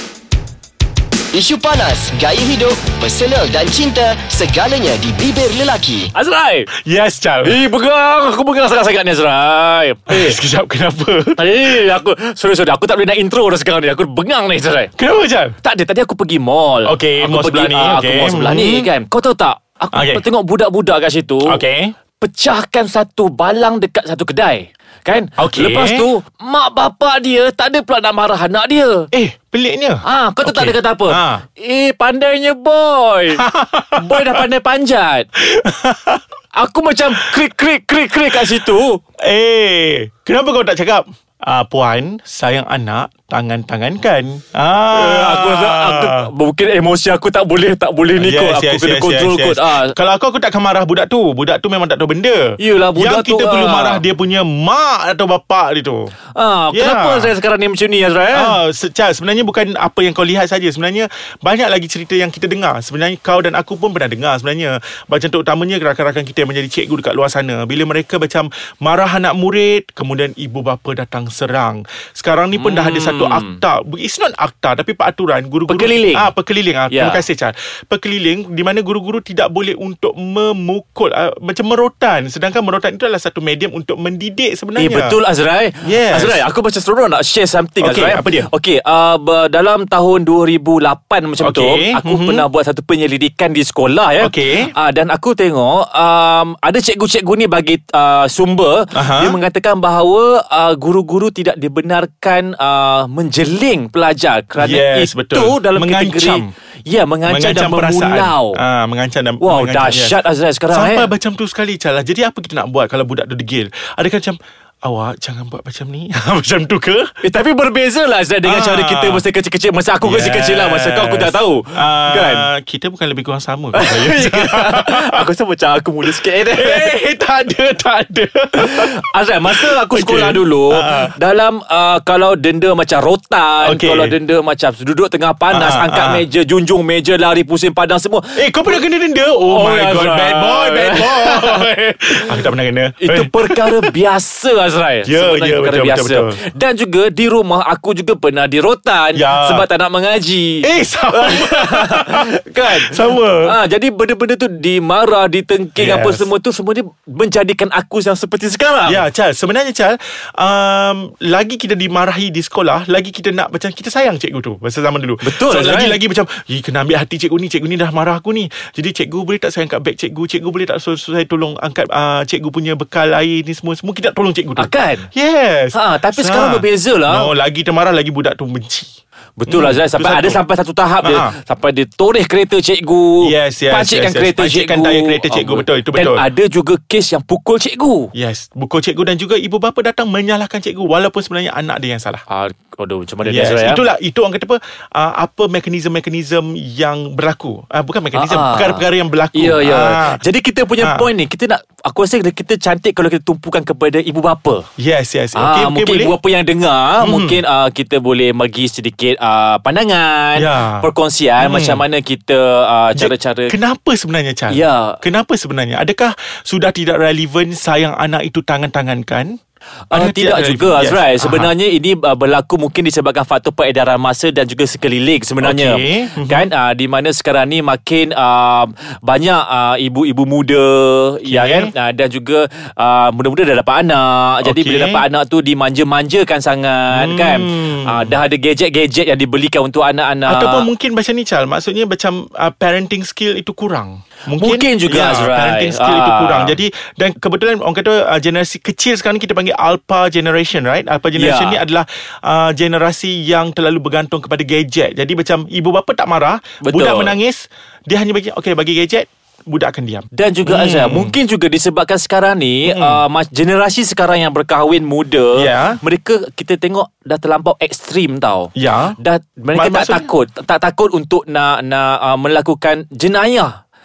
Isu panas, gaya hidup, personal dan cinta, segalanya di bibir lelaki. Azrai Yes, Chal. Eh pegang Aku pegang sangat-sangat ni Azrai Eh Eh, sekejap kenapa? Eh aku Sorry sorry Aku tak boleh nak intro dah sekarang ni Aku bengang ni Azrai Kenapa, Chal? Tak ada tadi aku pergi mall Okey, aku mall sebelah ni, ah, Aku okey. mall sebelah ni Hmm. kan Kau tahu tak Aku Okey. okay. tengok budak-budak kat situ Okey. Pecahkan satu balang dekat satu kedai Kan Okey. Lepas tu Mak bapak dia Tak ada pula nak marah anak dia Eh, peliknya. Ah, kau tu tak ada Okey. kata apa Ha. Eh pandainya boy Boy dah pandai panjat Aku macam krik krik krik krik kat situ Eh, kenapa kau tak cakap? Ah, puan, sayang anak, tangan-tangan kan. Uh, Ah, aku rasa aku, mungkin emosi aku tak boleh tak boleh ni yes, kot aku yes, kena yes, control yes, kot. Ah, Kalau aku aku takkan marah budak tu. Budak tu memang tak tahu benda. Yelah, budak Yang kita tu, ah. perlu marah dia punya mak atau bapak dia tu. ah Yeah. kenapa saya sekarang ni macam ni Azra eh? Ah, secara sebenarnya bukan apa yang kau lihat saja. Sebenarnya banyak lagi cerita yang kita dengar. Sebenarnya kau dan aku pun pernah dengar sebenarnya. Macam terutamanya rakan-rakan kita yang menjadi cikgu dekat luar sana. Bila mereka macam marah anak murid, kemudian ibu bapa datang serang. Sekarang ni pun dah ada satu akta. It's not akta tapi peraturan Hmm. guru-guru. Perkeliling. Ah, perkeliling. Ah, Ya. Terima kasih Char. Perkeliling di mana guru-guru tidak boleh untuk memukul ah, macam merotan. Sedangkan merotan itu adalah satu medium untuk Eh mendidik sebenarnya. betul Azrai Yes. Azrai aku macam seronok nak share something Okey, Azrai apa dia? Okey uh, ber- Dalam tahun 2008 macam tu Okey, Aku mhm. pernah buat satu penyelidikan di sekolah ya Okey. uh, Dan aku tengok um, Ada cikgu-cikgu ni bagi uh, sumber Aha. Dia mengatakan bahawa uh, Guru-guru tidak dibenarkan uh, Menjeling pelajar Kerana Yes, itu betul. dalam Mengancam. kategori Ya mengancam, dan memulau Ah, mengancam dan Wow, mengancam, dahsyat Azrael sekarang, Sampai eh. macam tu sekali Calah. Jadi apa kita nak buat kalau budak tu degil? Adakah macam awak jangan buat macam ni? macam tu ke? Eh, tapi berbeza lah Azrai dengan Ah. cara kita masa kecil-kecil. Masa aku kecil-kecil lah. Masa kau aku tak tahu. Ah, kan? Kita bukan lebih kurang sama ke saya? aku rasa macam aku muda sikit eh. Eh, tak ada, tak ada. Azrai, masa aku Okey. sekolah dulu Ah, ah. Dalam uh, Kalau denda macam rotan Okey. Kalau denda macam Duduk tengah panas Ah, ah, Angkat ah. meja Junjung meja Lari pusing padang semua eh, kau pernah kena denda? Oh, Oh, my God, Azrael. bad boy, bad boy. Aku tak pernah kena. Itu Eh. perkara biasa Azrai Ya, Sebenarnya ya, perkara betul, biasa betul, betul. Dan juga di rumah Aku juga pernah di rotan Ya. Sebab tak nak mengaji Eh, sama. kan Sama. ha, Jadi benda-benda tu Dimarah Ditengking yes. Apa Yes. semua tu Semua dia Menjadikan aku yang seperti sekarang Ya Chal Sebenarnya Chal um, Lagi kita dimarahi di sekolah Lagi kita nak macam Kita sayang cikgu tu Masa zaman dulu Betul, so, Azrael. Lagi-lagi macam "Ih, Kena ambil hati cikgu ni Cikgu ni dah marah aku ni Jadi cikgu boleh tak saya angkat beg cikgu Cikgu boleh tak so, so, saya tolong angkat uh, Cikgu punya bekal air ni semua Semua kita nak tolong cikgu tu Akan. Yes Ah, kan? Ha, tapi sekarang berbeza lah. no, Lagi kita marah Lagi budak tu benci Betul lah Hmm, Azrai tu Sampai satu. ada sampai satu tahap dia Ha. Sampai dia toreh kereta cikgu Yes, yes, Pacikkan yes, yes. kereta Pacikkan cikgu tayar kereta cikgu, Ah, betul, itu betul. Dan ada juga kes yang pukul cikgu Yes Buku cikgu dan juga Ibu bapa datang menyalahkan cikgu Walaupun sebenarnya anak dia yang salah Ah, aduh, macam mana Yes, dia Azrai ya? itulah itu orang kata apa uh, apa mekanisme-mekanisme yang berlaku. Uh, bukan mekanisme, Ah, ah. perkara-perkara yang berlaku. Ya, ya. Ah. Jadi kita punya Ah. point ni, kita nak aku rasa kita cantik kalau kita tumpukan kepada ibu bapa. Yes, Okay, yes. ah, okay, mungkin okay, ibu boleh. apa yang dengar hmm. Mungkin uh, kita boleh Bagi sedikit uh, pandangan Ya. Perkongsian Hmm. Macam mana kita uh, Cara-cara Kenapa sebenarnya Chan? Ya. Kenapa sebenarnya? Adakah sudah tidak relevan sayang anak itu tangan-tangan kan? Uh, tidak juga relevan? Azrai Aha. Sebenarnya ini uh, berlaku mungkin disebabkan faktor peredaran masa dan juga sekeliling sebenarnya Okey. Mhm. kan uh, di mana sekarang ni makin uh, banyak uh, ibu-ibu muda ya kan uh, dan juga uh, muda-muda dah dapat anak jadi Okey. Hmm. bila dapat anak tu dimanja-manjakan sangat kan uh, dah ada gadget-gadget yang dibelikan untuk anak-anak Ataupun mungkin macam ni Chal Maksudnya macam uh, Parenting skill itu kurang Mungkin juga, ya, Azrai. Parenting skill Ah. itu kurang Jadi Dan kebetulan orang kata uh, Generasi kecil sekarang ni Kita panggil alpha generation right Alpha generation Ya. ni adalah uh, Generasi yang terlalu bergantung Kepada gadget Jadi macam Ibu bapa tak marah Betul. Budak menangis Dia hanya bagi Okay bagi gadget Budak akan diam Dan juga hmm. Azhar Mungkin juga disebabkan sekarang ni hmm. uh, ma- Generasi sekarang yang berkahwin muda Ya. Mereka kita tengok Dah terlampau ekstrim tau Ya. Dah, Mereka Ma- tak maksudnya? takut tak, tak takut untuk nak, nak uh, melakukan jenayah